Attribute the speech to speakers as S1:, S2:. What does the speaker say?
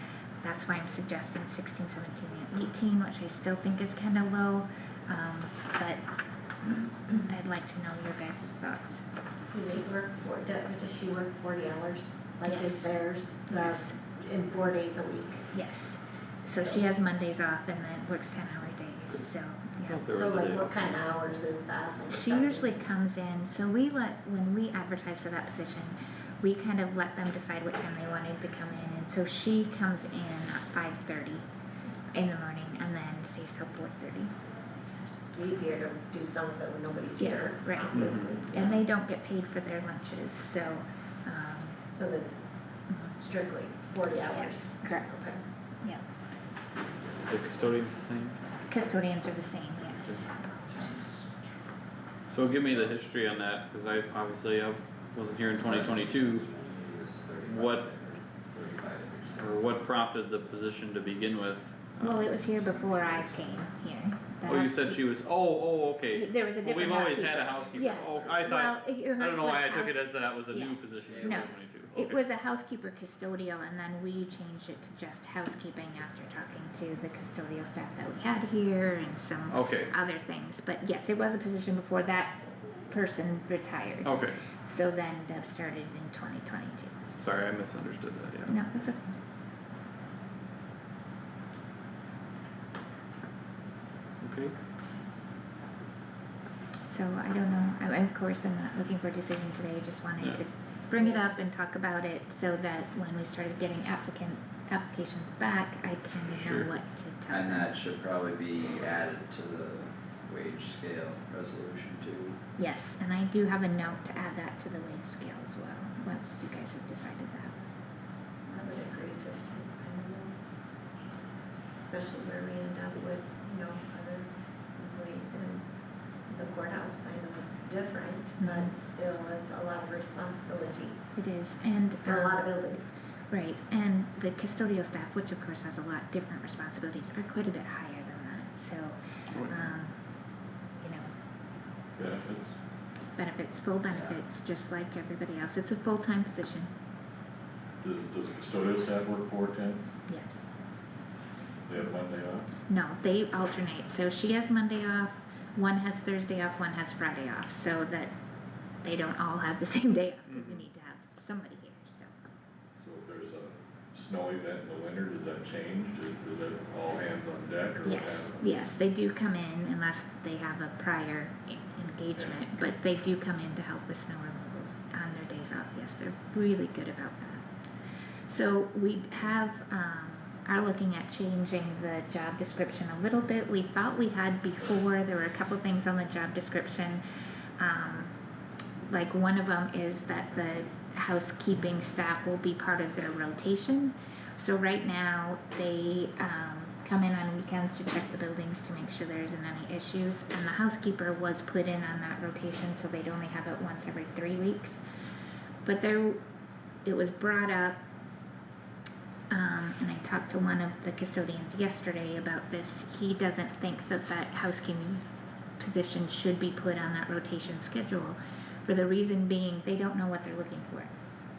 S1: that's why I'm suggesting 16, 17, and eighteen, which I still think is kinda low, um, but I'd like to know your guys' thoughts.
S2: Do they work for, do- does she work forty hours? Like
S1: Yes.
S2: is theirs, the,
S1: Yes.
S2: in four days a week?
S1: Yes, so she has Mondays off and then works ten hour days, so, yeah.
S3: There
S2: So
S3: is a
S2: like
S3: day.
S2: what kind of hours is that? Like,
S1: She
S2: seven?
S1: usually comes in, so we let, when we advertise for that position, we kind of let them decide what time they wanted to come in, and so she comes in at five thirty in the morning and then stays till four thirty.
S2: Easier to do some of it when nobody's
S1: Yeah,
S2: here,
S1: right.
S2: obviously.
S3: Mm-hmm.
S1: And they don't get paid for their lunches, so, um,
S2: So that's strictly forty hours?
S1: yes, correct,
S2: Okay.
S1: yeah.
S3: The custodian's the same?
S1: Custodians are the same, yes.
S3: So give me the history on that, cause I, obviously, I wasn't here in twenty twenty-two, What- or what prompted the position to begin with? Uh,
S1: Well, it was here before I came here. The
S3: Oh, you said
S1: housekeep-
S3: she was, oh, oh, okay.
S1: There was a
S3: Well,
S1: different
S3: we've always had a
S1: housekeeper.
S3: housekeeper,
S1: Yeah.
S3: oh, I
S1: Well,
S3: thought,
S1: it-
S3: I don't
S1: hers
S3: know
S1: was
S3: why I took it
S1: house-
S3: as that was a
S1: yeah.
S3: new position in
S1: No.
S3: twenty twenty-two, okay.
S1: It was a housekeeper custodial and then we changed it to just housekeeping after talking to the custodial staff that we had here and some
S3: Okay,
S1: other things. But yes, it was a position before that person retired.
S3: okay,
S1: So then Deb started in twenty twenty-two.
S3: sorry, I misunderstood that, yeah.
S1: No, that's okay.
S3: Okay.
S1: So I don't know, I, of course, I'm not looking for a decision today, I just wanted
S3: Yeah.
S1: to bring it up and talk about it so that when we started getting applicant, applications back, I kind
S3: Sure.
S1: of know what to tell
S4: And uh,
S1: them.
S4: that should probably be added to the wage scale resolution too.
S1: Yes, and I do have a note to add that to the wage scale as well, once you guys have decided that.
S2: I would agree fifteen's kind of low. Especially where we end up with, you know, other employees in the courthouse, I know it's different, but
S1: Mm-hmm.
S2: still, it's a lot of responsibility
S1: It is, and,
S2: for a lot of
S1: um,
S2: buildings.
S1: right, and the custodial staff, which of course has a lot different responsibilities, are quite a bit higher than that, so, um, you know,
S5: Benefits.
S1: benefits, full benefits, just like everybody else, it's a full-time position,
S5: Does, does custodial staff work four tens?
S1: yes.
S5: They have one day off?
S1: No, they alternate, so she has Monday off, one has Thursday off, one has Friday off, so that they don't all have the same day off, cause
S2: Mm-hmm.
S1: we
S3: Mhm.
S1: need to have somebody here, so.
S5: So if there's a snow event in the winter, does that change? Is, is it all hands on deck or what
S1: Yes,
S5: happens?
S1: yes, they do come in unless they have a prior e- engagement, but they do come in to help with snow removals on their days off, yes, they're really good about that. So we have, um, are looking at changing the job description a little bit, we thought we had before, there were a couple things on the job description. Um, like one of them is that the housekeeping staff will be part of their rotation. So right now, they, um, come in on weekends to check the buildings to make sure there isn't any issues. And the housekeeper was put in on that rotation, so they'd only have it once every three weeks. But there, it was brought up, um, and I talked to one of the custodians yesterday about this. He doesn't think that that housekeeping position should be put on that rotation schedule for the reason being they don't know what they're looking for.